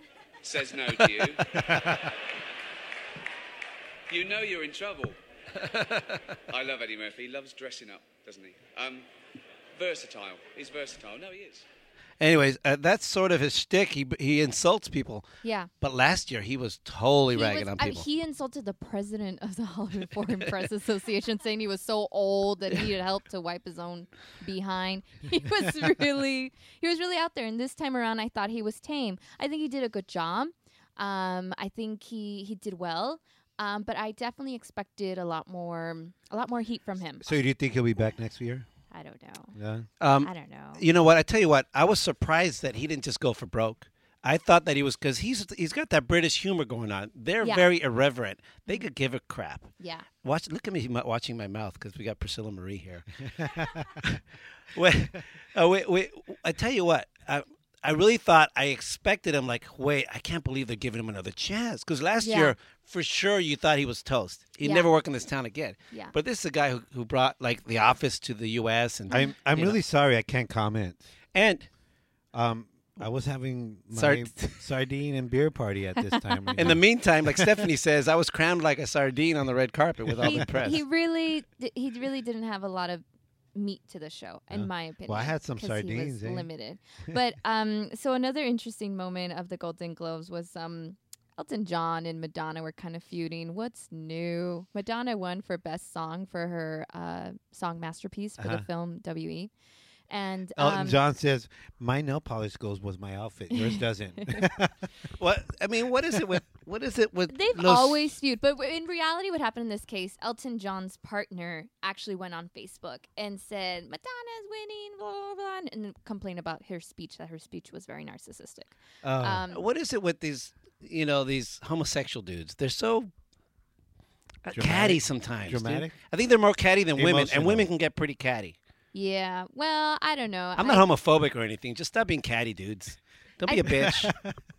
says no to you, you know you're in trouble. I love Eddie Murphy. He loves dressing up, doesn't he? Um, versatile. He's versatile. No, he is. Anyways, uh, that's sort of his shtick. He he insults people. yeah. But last year he was totally ragging was- on I- people. he insulted the president of the Hollywood Foreign Press Association, saying he was so old that he needed help to wipe his own behind. He was really, he was really out there. And this time around, I thought he was tame. I think he did a good job. Um, I think he he did well. Um, but I definitely expected a lot more, a lot more heat from him. So, do you think he'll be back next year? I don't know. Yeah. um, I don't know. You know what? I tell you what. I was surprised that he didn't just go for broke. I thought that he was because he's he's got that British humor going on. They're Yeah. Mm-hmm. very irreverent. They could give a crap. Yeah. Watch, look at me mu- watching my mouth because we got Priscilla Marie here. wait, uh, wait, wait, I tell you what, I, I really thought I expected him. Like, wait, I can't believe they're giving him another chance because last Yeah. year, for sure, you thought he was toast. He'd Yeah. never work in this town again. Yeah. But this is a guy who, who brought like the office to the U.S. and I'm I'm you know. really sorry I can't comment. Mm-hmm. and Um, I was having my Sard- sardine and beer party at this time. right in the now. meantime, like Stephanie says, I was crammed like a sardine on the red carpet with all he, the press. he really, di- he really didn't have a lot of meat to the show, in my opinion. Well, I had some 'cause He sardines, was eh? limited, but um, so another interesting moment of the Golden Globes was um, Elton John and Madonna were kind of feuding. What's new? Madonna won for best song for her uh, song masterpiece for the film W.E. And Uh-huh. Elton um, John says my nail polish goes with my outfit. Yours doesn't. what I mean, what is it with what is it with They've Los- always feud, but in reality, what happened in this case, Elton John's partner actually went on Facebook and said Madonna's winning, blah blah blah, and complained about her speech that her speech was very narcissistic. um, uh, What is it with these, you know, these homosexual dudes? They're so uh, Dramatic? catty sometimes. dude. Dramatic? I think they're more catty than women, and Emotional. women can get pretty catty. yeah, well, I don't know. I'm I- not homophobic or anything. Just stop being catty, dudes. Don't be a bitch.